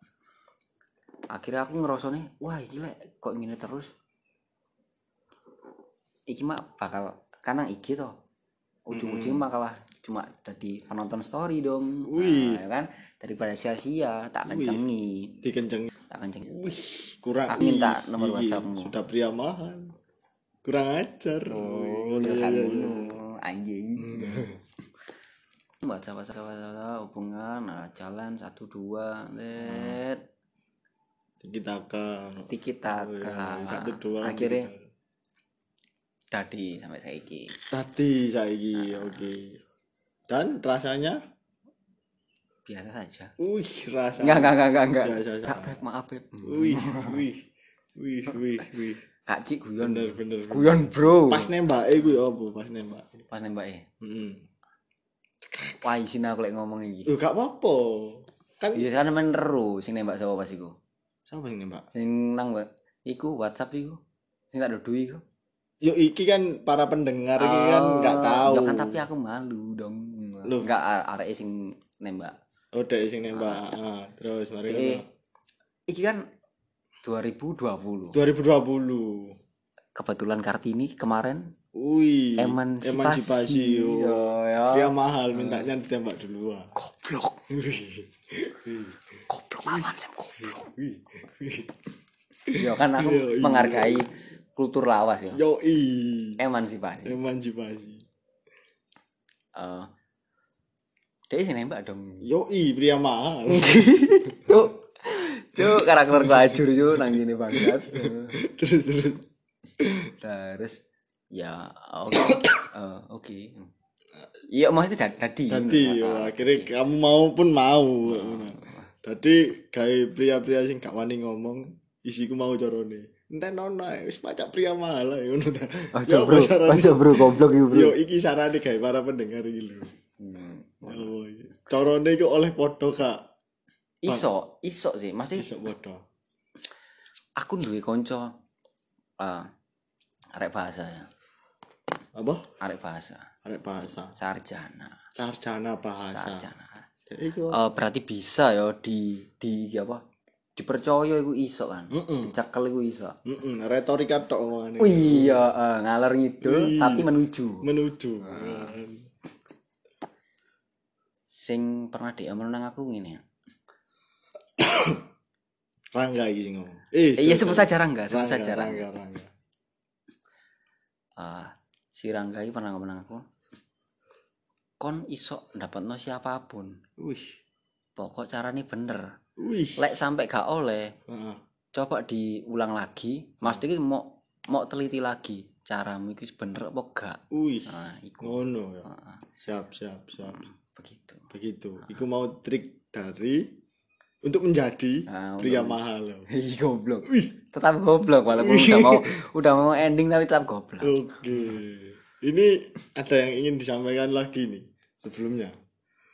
akhirnya aku ngerosone wah iki lek kok ngene terus iki mah bakal kanang iki to ujung-ujung Hmm. makalah cuma jadi penonton story dong Wih. Nah, ya kan daripada sia-sia tak Wih. kencengi Dikenceng. tak kencengi Wih, kurang. Aku minta Ih, nomor iki WhatsAppmu. Sudah pria mahal. Kurang ajar. Oh, Iya, ya kan iya, iya. ngono, anjing. Baca baca baca hubungan nah, jalan satu dua net Tiki taka. tiki taka. Oh, iya, Satu dua. kan Akhirnya tiki taka. tadi sampai saiki. Tadi saiki Nah. oke. Dan rasanya, Biasa saja. wih rasa. Enggak enggak enggak enggak enggak. Biasa saja. Kak, Beb, maaf Beb. Wih, wih, wih, wih, wih. Kak Cik guyon. Bener, bener. bener. Guyon, Bro. Pas nembak, eh gue apa? Pas nembak. Pas nembak e. Mm. Wah, isin aku lek ngomong iki. Loh, gak apa-apa. Kan Iya, sana meneru sing nembak sapa pas iku. siapa yang nembak? Sing nang wa- iku WhatsApp iku. Sing tak dudui iku. Yo iki kan para pendengar ini kan Oh, nggak tahu. ya kan tapi aku malu dong. Loh. Enggak arek sing nembak. Oh, dek sing nembak. Ah, terus Eh, mari ngono. iki kan 2020. 2020. Kebetulan Kartini kemarin Wih, Emansipasi. emansipasi, yo. Iya, ya. Dia mahal mintanya ditembak duluan. goblok, Wih, wih, goblok aman sem goblok. wih, wih. Ya kan aku Iya, iya. menghargai kultur lawas ya. Yoi, Emansipasi. Eh, emansipasi. dia sing nembak dong. Yoi, pria mahal. Cuk. Cuk, karakter gua ajur cuk nang ngene banget. terus terus. Terus ya oke. Eh, oke. Iya, maksudnya da- Nah, tadi. Nanti yo, akhirnya kamu mau pun mau. Nah. Tadi kayak pria-pria sing gak wani ngomong, isiku mau corone. Enten nona, wis pacak pria mahal ae ngono ta. Ya, apa sarane? bro, Hmm. goblok iki Yo iki sarane gawe para pendengar iki lho. Ya Allah, iki. Corone iku oleh podo kak. Iso, iso sih. Mesti Iso podo. aku duwe kanca eh arek bahasa ya. Apa? Arek bahasa, Arek bahasa. sarjana, Sarjana bahasa. sarjana. Dek Iku Eh berarti bisa ya di di apa? Dipercaya iku iso kan. Dicekel iku iso. Mm-mm, retorika tok omongane. Iya, eh, ngalor ngidul Iya. tapi menuju. Menuju. Ah. ya. Sing pernah DM nang aku ngene. Rangga iki sing ngomong. Eh, Eh, iya sebut sorry, sorry. saja Rangga, sebut Rangga, saja Rangga. Rangga, Rangga. Eh, si Rangga ini pernah ngomong nang aku. Kon iso dapatno siapapun. Wih. Pokok carane bener. Wih. Ah, Lek sampai gak oleh, Heeh. coba diulang lagi. Maksudnya iki mau mau teliti lagi caramu iki bener apa gak. Wih. Nah, iku. Ngono ya. Heeh, Siap, siap, siap. begitu. Begitu. Iku mau trik dari untuk menjadi Ah, untuk pria men- mahal. Ih, goblok. Wih. Tetap goblok walaupun udah mau udah mau ending tapi tetap Oh. goblok. Oke. Ini ada yang ingin disampaikan lagi nih sebelumnya.